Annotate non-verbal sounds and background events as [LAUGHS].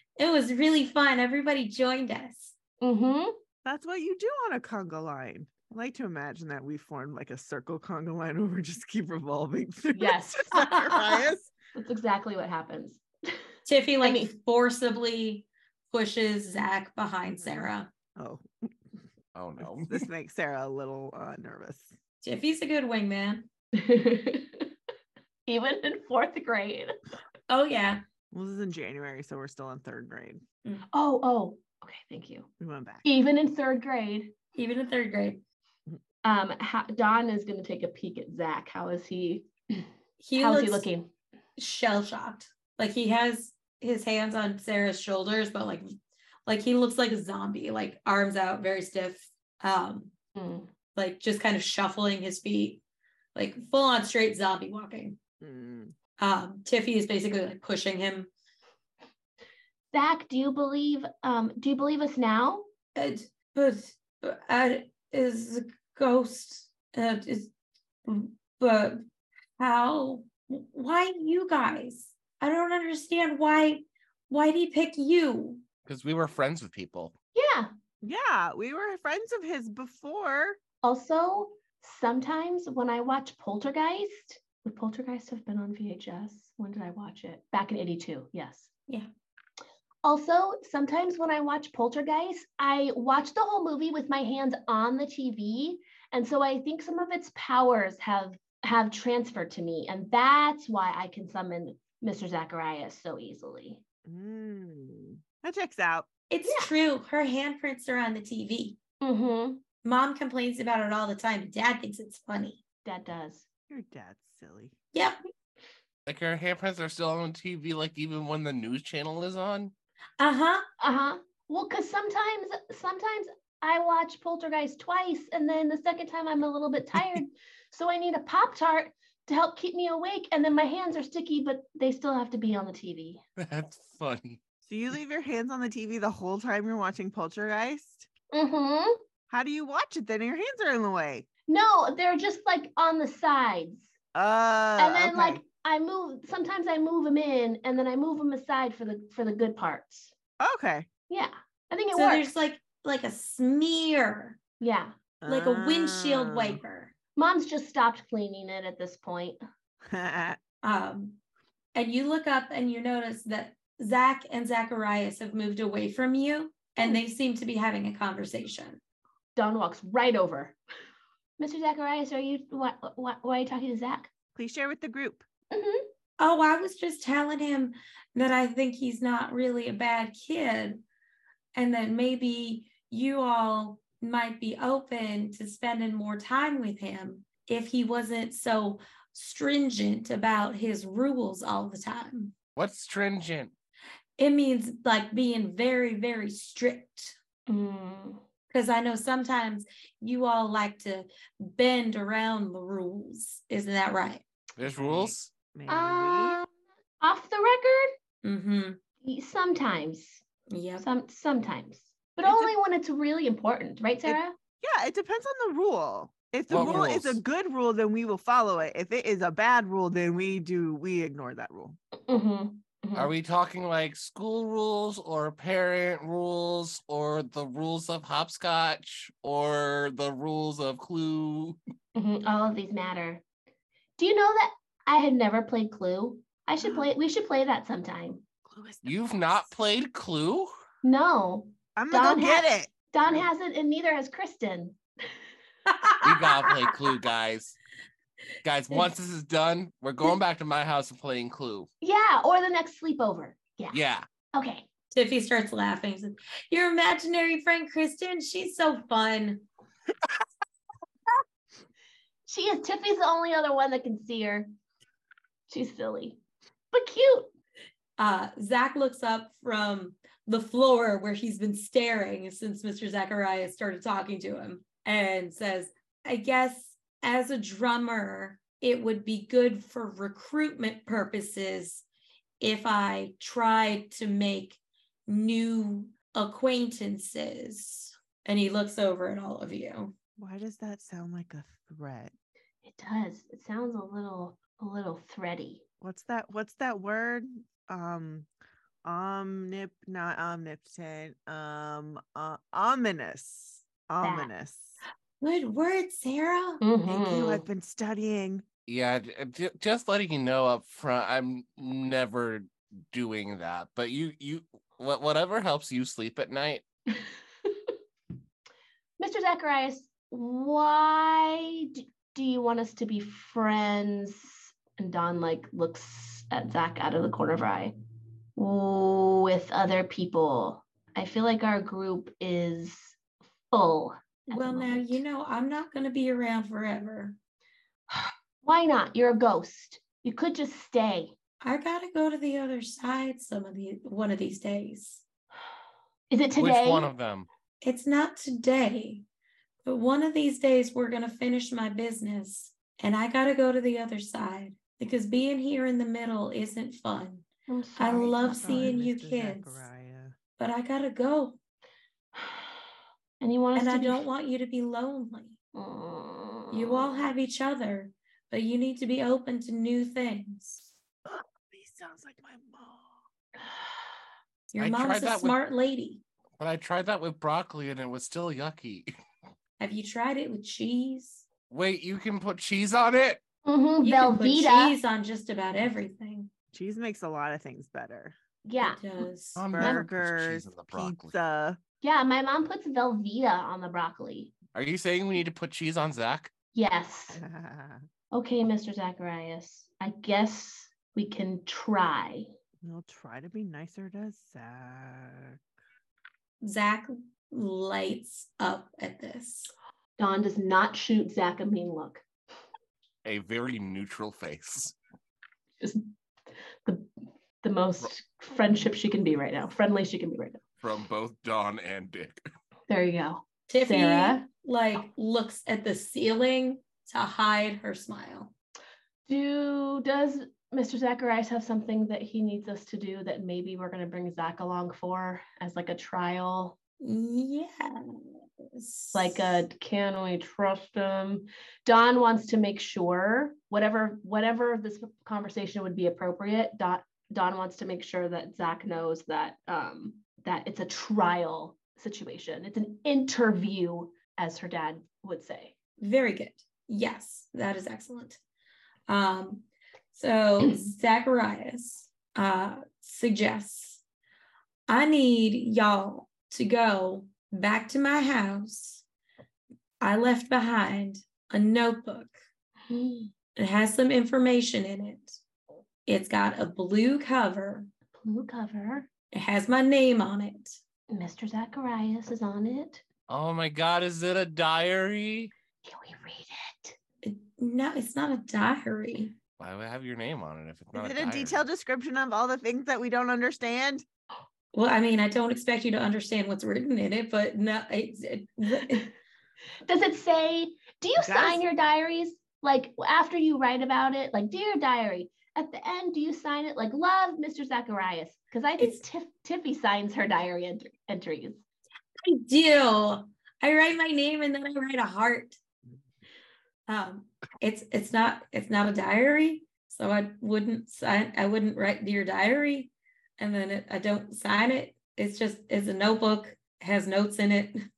it was really fun. Everybody joined us. [LAUGHS] Mm-hmm. That's what you do on a conga line. I like to imagine that we form like a circle conga line where we just keep revolving through. Yes. Mr. [LAUGHS] Zacharias. That's exactly what happens. [LAUGHS] Tiffy like mean- forcibly pushes Zach behind Sarah. oh, Oh [LAUGHS] no. this makes Sarah a little uh, nervous. Tiffy's a good wingman. Even in fourth grade. Oh yeah. Well, this is in January, so we're still in third grade. Oh, oh, okay, thank you. We went back. Even in third grade, Even in third grade. um, how, Don is going to take a peek at Zach. How is he? He How's looks he looking? shell shocked. Like he has his hands on Sarah's shoulders, but like like he looks like a zombie, like arms out, very stiff. Um, Mm. like just kind of shuffling his feet, like full on straight zombie walking. Mm. Um, Tiffy is basically like pushing him. Zach, do you believe? Um, do you believe us now? It, but but I is a ghost. Uh, is, but how? Why you guys? I don't understand why. Why would he pick you? Because we were friends with people. Yeah. Yeah, we were friends of his before. Also, sometimes when I watch Poltergeist, would Poltergeist have been on VHS? When did I watch it? Back in 82, yes. Yeah. Also, sometimes when I watch Poltergeist, I watch the whole movie with my hands on the TV. And so I think some of its powers have have transferred to me. And that's why I can summon Mr. Zacharias so easily. Mm. That checks out. It's Yeah. true. Her handprints are on the TV. Mm-hmm. Mom complains about it all the time. Dad thinks it's funny. That does. Your dad's silly. Yep. Like our handprints are still on TV, like even when the news channel is on. [LAUGHS] Uh huh. Uh-huh. Well, because sometimes sometimes I watch Poltergeist twice, and then the second time I'm a little bit tired. So I need a Pop Tart to help keep me awake. And then my hands are sticky, but they still have to be on the TV. That's funny. So you leave your hands on the TV the whole time you're watching Poltergeist? Mm-hmm. How do you watch it then? Your hands are in the way. No, they're just like on the sides. Uh, and then okay. like I move sometimes I move them in and then I move them aside for the for the good parts. okay. Yeah. I think it so works. there's like like a smear, yeah. like a windshield Ah. Oh. wiper. Mom's just stopped cleaning it at this point. Um, and you look up and you notice that Zach and Zacharias have moved away from you and they seem to be having a conversation. Don walks right over. Mr. Zacharias, are you why, why, why are you talking to Zach? [LAUGHS] Please share with the group. Mhm. Oh, I was just telling him that I think he's not really a bad kid and that maybe you all might be open to spending more time with him if he wasn't so stringent about his rules all the time. What's stringent? It means like being very, very strict. Mm. Because I know sometimes you all like to bend around the rules. Isn't that right? There's rules. Maybe. Ah. Um, off the record, Mm-hmm. y- sometimes, Yep. some sometimes, but It dep- only when it's really important, right, Sarah? yeah, it depends on the rule. If the What rule is a rules? good rule, then we will follow it. If it is a bad rule, then we do we ignore that rule. Mm-hmm. Are we talking like school rules or parent rules or the rules of hopscotch or the rules of clue? Mhm, All of these matter. Do you know that I had never played Clue? I should play. We should play that sometime. Clue is the You've best. not played clue? No, I'm gonna go Don get has- it. Don hasn't, and neither has Kristen. We gotta [LAUGHS] play clue, guys. Guys, once this is done, we're going back to my house and playing clue. Yeah, or the next sleepover. Yeah. Yeah. Okay. Tiffy starts laughing. Says, Your imaginary friend Kristen, she's so fun. She is Tiffy's the only other one that can see her. She's silly, but cute. Uh, Zach looks up from the floor where he's been staring since Mr. Zacharias started talking to him and says, I guess as a drummer, it would be good for recruitment purposes if I tried to make new acquaintances. And he looks over at all of you. Why does that sound like a threat? It does. It sounds a little, a little thready. What's that? What's that word? Um, omnip, not omnipotent. Um, uh, ominous. Ominous. Good word, Sarah. Thank you. Mhm. [LAUGHS] I've been studying. Yeah, j- uh, ju- just letting you know up front, I'm never doing that. But you, you, wha- whatever helps you sleep at night. Mr. Zacharias, why d- do you want us to be friends? And Don like looks at Zach out of the corner of her eye. With other people. I feel like our group is full. at the Well, now moment. you know I'm not going to be around forever. Why not? You're a ghost. You could just stay. I got to go to the other side some of the one of these days. Is it today? Which one of them? It's not today, but one of these days we're going to finish my business and I got to go to the other side because being here in the middle isn't fun. I'm I sorry. love Sorry, seeing you Mr. kids, Zachariah. but I got to go And you want us and to I be don't want you to be lonely. want You all have each other, but you need to be open to new things. He sounds like my mom. Your I tried mom's that a with- smart lady. But I tried that with broccoli and it was still yucky. Have you tried it with cheese? Wait, you can put cheese on it? hmm You can put Velveeta. cheese on just about everything. Cheese makes a lot of things better. Yeah. It does. Um, never puts cheese Burgers, on the broccoli. pizza. [LAUGHS] Yeah. My mom puts Velveeta on the broccoli. Are you saying we need to put cheese on Zach? Yes. Okay, Mr. Zacharias. I guess we can try. we'll try to be nicer to Zach. Zach lights up at this. Don does not shoot Zach a mean look. A very neutral face. [LAUGHS] Just the the most friendship she can be right now. Friendly she can be right now. From both Don and Dick. There you go. Tiffy Sarah? like looks at the ceiling to hide her smile. Do does Mr. Zacharias have something that he needs us to do that maybe we're going to bring Zach along for as like a trial? Yes. Like a can we trust him? Don wants to make sure whatever whatever this conversation would be appropriate. Don Don wants to make sure that Zach knows that um that it's a trial situation. It's an interview, as her dad would say. Very good. Yes, that is excellent. Um, [CLEARS THROAT] so Zacharias uh, suggests I need y'all to go back to my house. I left behind a notebook. It has some information in it. It's got a blue cover. Blue cover. It has my name on it. Mr. Zacharias is on it. Oh my god, is it a diary? Can we read it? No, it's not a diary. Why would it have your name on it if it's not Is a it a diary? detailed description of all the things that we don't understand? Well, I mean, I don't expect you to understand what's written in it, but no, it's it, [LAUGHS] Does it say, do you It does. sign your diaries? Like after you write about it, like dear diary, at the end, do you sign it like love Mr. Zacharias? Because I think It's- Tiff, Tiffy signs her diary ent- entries. I do. I write my name and then I write a heart. Um, it's it's not it's not a diary, so I wouldn't sign. I wouldn't write dear diary, and then it, I don't sign it. It's just it's a notebook has notes in it.